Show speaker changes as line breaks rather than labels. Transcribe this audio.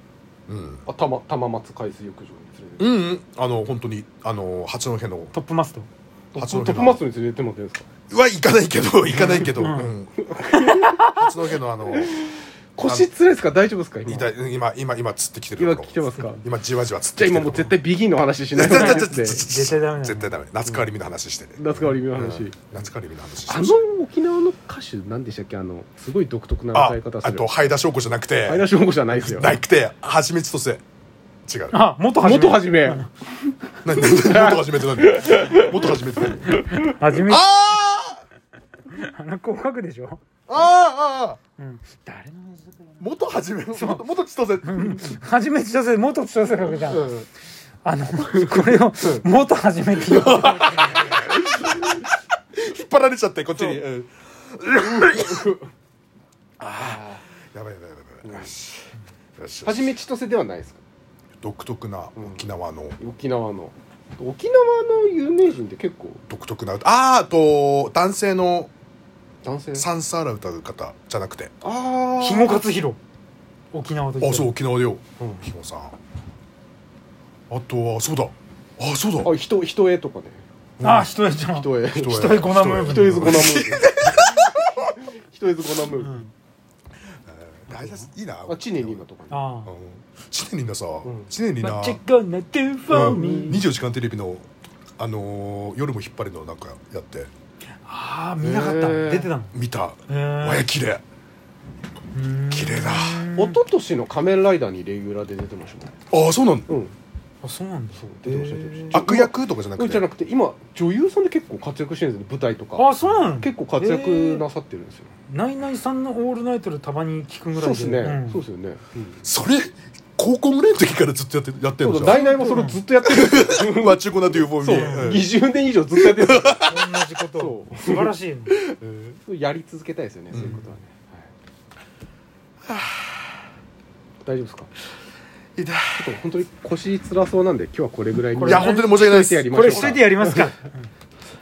うん
あたま玉松海水浴場に連れて
うんうんあの本当にあの八戸の
トップマスト
ト
八戸
ッ
の
プ松に連れてもらってるんですか
は行かないけど行かないけど
う
うんん八戸のあの
腰つらいですか大丈夫ですか今
いた今今今釣ってきてる
今
とこ
来てますか
今じわじわ釣っ
じ
てきて
ゃあ今
る
も
と
う
こ
絶対ビギンの話しないといけない ですね
絶
対ダメだね
絶対ダメ夏川りみの話してね
夏川りみの話
うん夏川りみの話して
あの沖縄の歌手何でしたっけあのすごい独特な
あ
歌い方す
あ
る
とハイダ証拠じゃなくて
相田翔子じゃないですよ
なくてはじめちとせ違う
あ元はじめ
元はじめ
何何何もっと初めて何もっと初めて何
はじめ
あー
あの子書くでしょ
あーあ
うん誰の話だったかな
ーもっと初めもっとちとせ
はじめ千歳元千歳書くじゃんあのこれを元はじめって言う
引っ張られちゃってこっちにうん あーやばいやばいやばいやばいよしよし
はじめ千歳ではないですか
独特な沖縄の
沖縄の沖縄の有名人って結構
独特な歌あーあと男性の
男性
サンサーラ歌う方じゃなくて
ああ
肥後克弘沖縄と
あそう
う
沖縄でよ
うん
ひもさんあとはそうだあそうだ
あ人人絵とかね
あ人やじゃん
人絵
人
人
絵
人へコナンムーブ
人
絵
へ
ずこなむ人絵ずこな
う
む
ん
大事いいな
あ知念里奈とかね
あ
うん知念里奈さ
ん
知念里
あ
奈
gonna do for
うん24時間テレビのあのー夜も引っ張るのなんかやって
ああ見なかった
へー
出てたの
見た
へー
わや綺麗
うん
綺麗だ
一昨年の仮面ライダーにレギュラーで出てましたね
ああそうなん
うん
あそうなんだ
そう出てました出てました
悪役とかじゃな
う
く
んじゃ
て
なくて今女優さんで結構活躍してるんですよね舞台とか
あそうなの
結構活躍なさってるんですよ
ナイナイさんの「オールナイト」でたまに聞くぐらい
そうですね、
ん
そうですよね、
それ高校ぐらいの時からずっとやってやって
そ
んの
うそう
じゃ
ダ
ん
イナイもそれをずっとやってるんですよ
わっちゅうこなというフォ
そう、
ームに
20年以上ずっとやってるんですよ
同じことを
そう
素晴らしい ね
うん
そうやり続けたいですよね、そういうことはね、はい大丈夫ですか
痛い
ちょっと本当に腰つらそうなんで今日はこれぐらいに
いや本当に申し訳ないです
やりまし
こ
ょう
れ
か
しといてやりますか